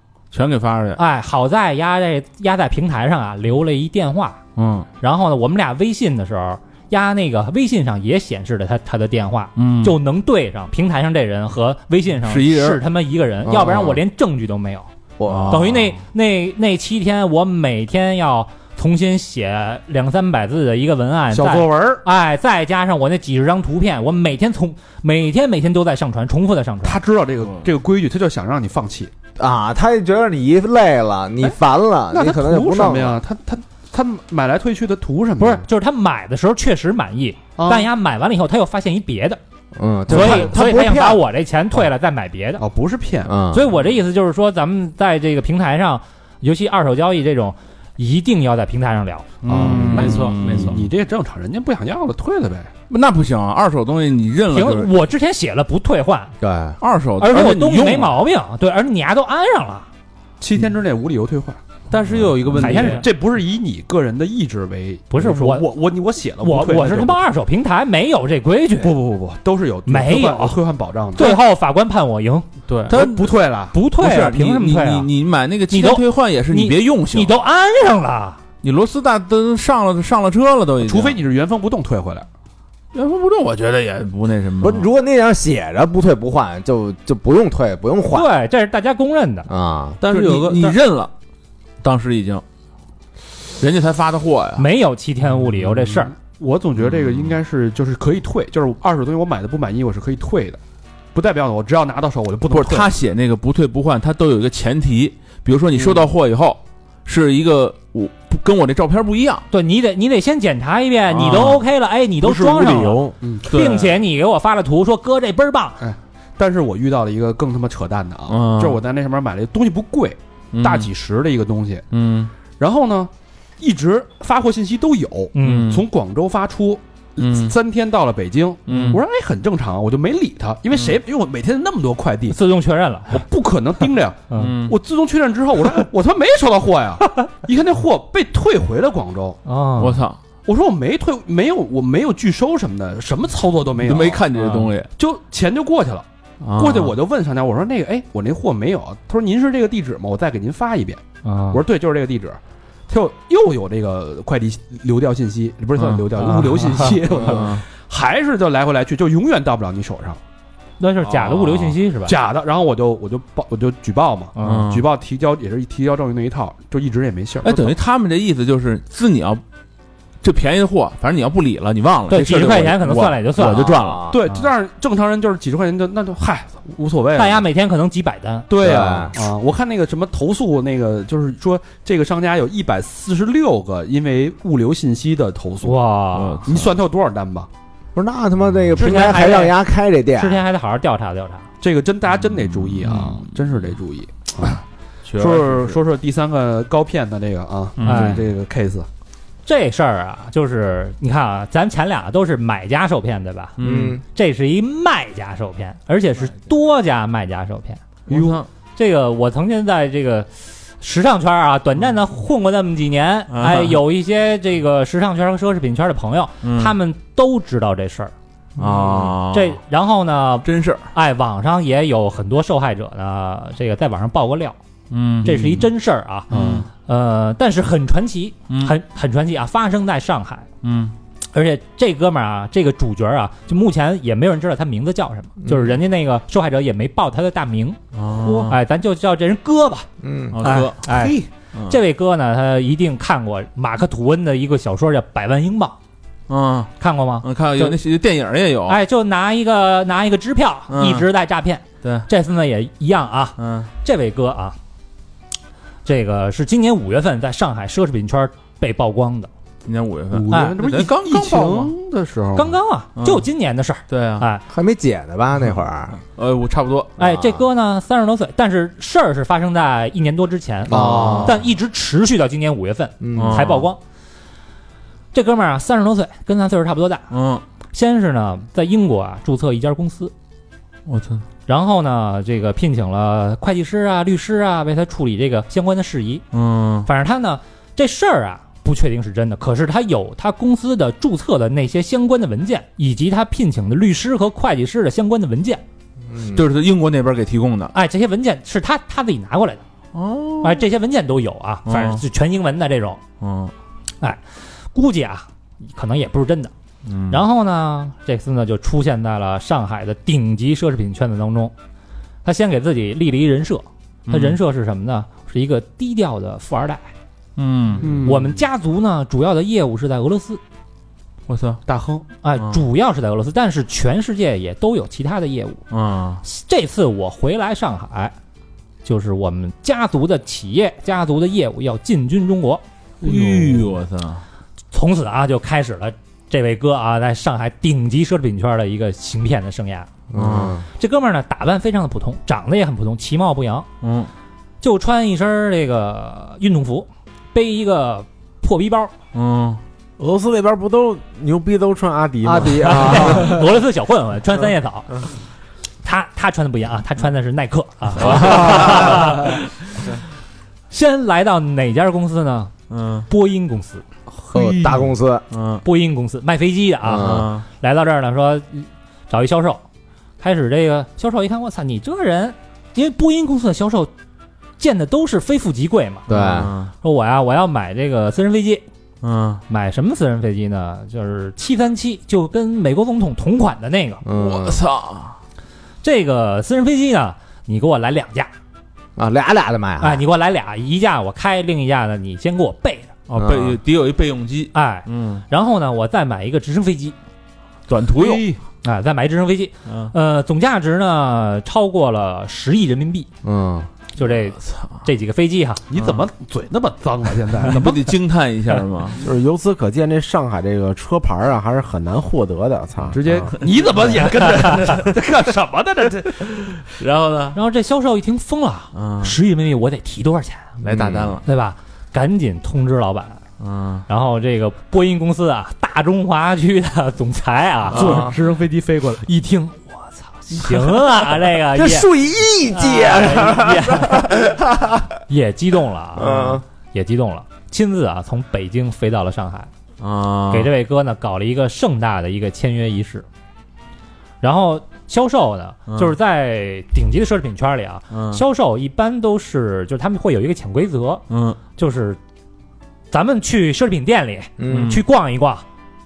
全给发出去，哎，好在丫这丫在平台上啊留了一电话，嗯然后呢，我们俩微信的时候，丫那个微信上也显示了他他的电话，嗯就能对上平台上这人和微信上是一人哦是他妈一个人，哦要不然我连证据都没有。我等于那那那七天，我每天要重新写两三百字的一个文案，小再作文儿，哎，再加上我那几十张图片，我每天从每天每天都在上传，重复的上传。他知道这个嗯这个规矩，他就想让你放弃。啊，他觉得你累了，你烦了，那啊你他可能就图不什弄么了呀？他他他买来退去的图什么呀？不是，就是他买的时候确实满意，哦啊但丫买完了以后，他又发现一别的，嗯，就所是以他所以不他是想把骗，我这钱退了，再买别的。哦，不是骗，嗯，所以我这意思就是说，咱们在这个平台上，尤其二手交易这种，一定要在平台上聊。嗯没错没错你这正常，人家不想要了退了呗。那不行，啊二手东西你认了就是行，我之前写了不退换，对，二手，而且我你东西用没了毛病，对，而且你丫都安上了，七天之内无理由退换，但是又有一个问题，海先生，这不是以你个人的意志为，不是说我我我你我写了，我退我那是就他妈二手平台，没有这规矩。不不不不，都是有有没有退换退换保障的，最后法官判我赢，对他不退了，不退不啊是凭什么退你啊？你你买那个七你天都退换也是你别用性，你都安上了，你螺丝大灯上了上了车了都已经，除非你是原封不动退回来。原封不动，我觉得也不那什么。不是，如果那样写着不退不换，就就不用退，不用换对，这是大家公认的。啊。但就是是有个你你但认了，当时已经，人家才发的货呀。没有七天无理由这事儿，我总觉得这个应该是就是可以退，就是二手东西我买的不满意，我是可以退的，不代表我只要拿到手我就不能不退。是他写那个不退不换，他都有一个前提，比如说你收到货以后、是一个我不跟我这照片不一样，对你得你得先检查一遍，啊你都 OK 了，哎，你都不是无装上理了，由，嗯并且你给我发了图说哥这倍儿棒，但是我遇到了一个更他妈扯淡的啊，嗯就是我在那上面买了一个东西不贵，大几十的一个东西，嗯然后呢，一直发货信息都有，嗯从广州发出，嗯三天到了北京，嗯我说哎很正常，我就没理他，因为谁因为我每天那么多快 递，自动确认了。我不可能盯着呀。啊嗯我自从确认之后，我说 哎我他妈没收到货呀，一看那货被退回了广州，啊，我操，我说我没退，没有我没有拒收什么的，什么操作都哎没都有，没看见这东西，啊就钱就过去了。啊过去我就问商家，我说那个哎我那货没有，他说您是这个地址吗？我再给您发一遍。啊我说对，就是这个地址。他又又有这个快递流调信息，不是算嗯流调啊物流信 息，嗯还是就来回来去，就永远到不了你手上，那就是假的物流信息是吧？假的。然后我就我就报我就举报嘛，嗯嗯举报提交也是提交证据那一套，就一直也没信儿。哎，等于他们这意思就是，自你要这便宜的货，反正你要不理了，你忘了，对，哦这事几儿十就块我钱可能算了也就算我就了。赚了。对啊，但是正常人就是几十块钱就那就嗨无所谓了。大家每天可能几百单，对啊啊！我看那个什么投诉，那个就是说这个商家有一百四十六个因为物流信息的投诉，嗯哇！你算他有多少单吧？不是那他妈那个之平前台还还让丫开这店之，前还得好好调查调查。这个真大家真得注意啊，真是得注意。啊说说说说第三个高骗的这个啊，嗯就是哎这个 case，这事儿啊，就是你看啊，咱前俩都是买家受骗，对吧？嗯，这是一卖家受骗，而且是多家卖家受骗。我操这个我曾经在这个时尚圈啊，短暂的混过那么几年，嗯哎，有一些这个时尚圈和奢侈品圈的朋友，嗯他们都知道这事儿。啊，这然后呢，真事儿，哎，网上也有很多受害者呢，这个在网上爆过料，嗯这是一真事儿啊。嗯呃，但是很传奇，嗯很很传奇啊，发生在上海。嗯而且这哥们儿啊，这个主角啊，就目前也没有人知道他名字叫什么，嗯就是人家那个受害者也没报他的大名，啊，哎，咱就叫这人哥吧。嗯，哦哎哥，哎，嘿嗯这位哥呢，他一定看过马克吐温的一个小说叫《百万英镑啊，》，看过吗？嗯，看有那些电影儿也有，哎，就拿一个拿一个支票，嗯一直在诈骗。对，这次呢也一样啊。嗯这位哥啊，这个是今年五月份在上海奢侈品圈被曝光的，今年五月份，五哎月这不是咱疫刚疫刚报吗情的时候吗，刚刚啊，嗯就今年的事儿。对啊，哎还没解呢吧那会儿呃，我差不多，哎，这哥呢三十多岁，但是事儿是发生在一年多之前，哦啊，但一直持续到今年五月份嗯啊才曝光。这哥们儿啊，三十多岁，跟咱岁数差不多大。嗯，先是呢，在英国啊注册一家公司，我操，然后呢，这个聘请了会计师啊、律师啊，为他处理这个相关的事宜。嗯反正他呢，这事儿啊不确定是真的，可是他有他公司的注册的那些相关的文件，以及他聘请的律师和会计师的相关的文件。嗯就是英国那边给提供的，哎，这些文件是他他自己拿过来的。哦，哎，这些文件都有啊，哦反正是全英文的这种，嗯估计啊，可能也不是真的。嗯，然后呢，这次呢就出现在了上海的顶级奢侈品圈子当中。他先给自己立了一人设，他人设是什么呢？是一个低调的富二代。嗯，嗯我们家族呢，主要的业务是在俄罗斯，我操，大亨哎，嗯主要是在俄罗斯，但是全世界也都有其他的业务。啊，这次我回来上海，就是我们家族的企业、家族的业务要进军中国。哎呦，我操，从此啊，就开始了这位哥啊，在上海顶级奢侈品圈的一个行骗的生涯。嗯这哥们儿呢，打扮非常的普通，长得也很普通，其貌不扬，嗯就穿一身儿这个运动服，背一个破皮包，嗯俄罗斯那边不都牛逼都穿阿迪吗？阿 迪哎啊，俄罗斯小混混，穿三叶草。他他穿的不一样啊，他穿的是耐克啊。 先来到哪家公司呢？嗯波音公司，呃大公司嗯波音公司卖飞机的啊，啊来到这儿呢，说嗯找一销售，开始这个销售一看，我操，你这人，因为波音公司的销售见的都是非富即贵嘛，对说我呀，我要买这个私人飞机，嗯买什么私人飞机呢？就是七三七，就跟美国总统同款的那个，嗯操这个私人飞机呢，你给我来两架，啊俩俩的买啊哎，你给我来俩，一架我开，另一架呢你先给我备着，哦嗯备得有一备用机，哎，嗯，然后呢，我再买一个直升飞机，短途用，啊，再买一直升飞机，嗯呃，总价值呢超过了十亿人民币，嗯就这操，这几个飞机哈，你怎么嘴那么脏啊？现 在你嗯不得惊叹一下吗？就是由此可见，这上海这个车牌啊，还是很难获得的。操，直接啊你怎么也跟 着这干什么呢？这这然后呢？然后这销售一听疯了，嗯，十亿人民币我得提多少钱啊，来大单了，对吧？赶紧通知老板。嗯，然后这个波音公司啊，大中华区的总裁啊，坐着直升飞机飞过来，一听，我操，行啊，这个这也数以亿计啊啊，也也激动了嗯啊，也激动了，亲自啊从北京飞到了上海，啊，给这位哥呢搞了一个盛大的一个签约仪式。然后销售呢，嗯就是在顶级的奢侈品圈里啊，嗯销售一般都是就是他们会有一个潜规则，嗯就是咱们去奢侈品店里嗯去逛一逛，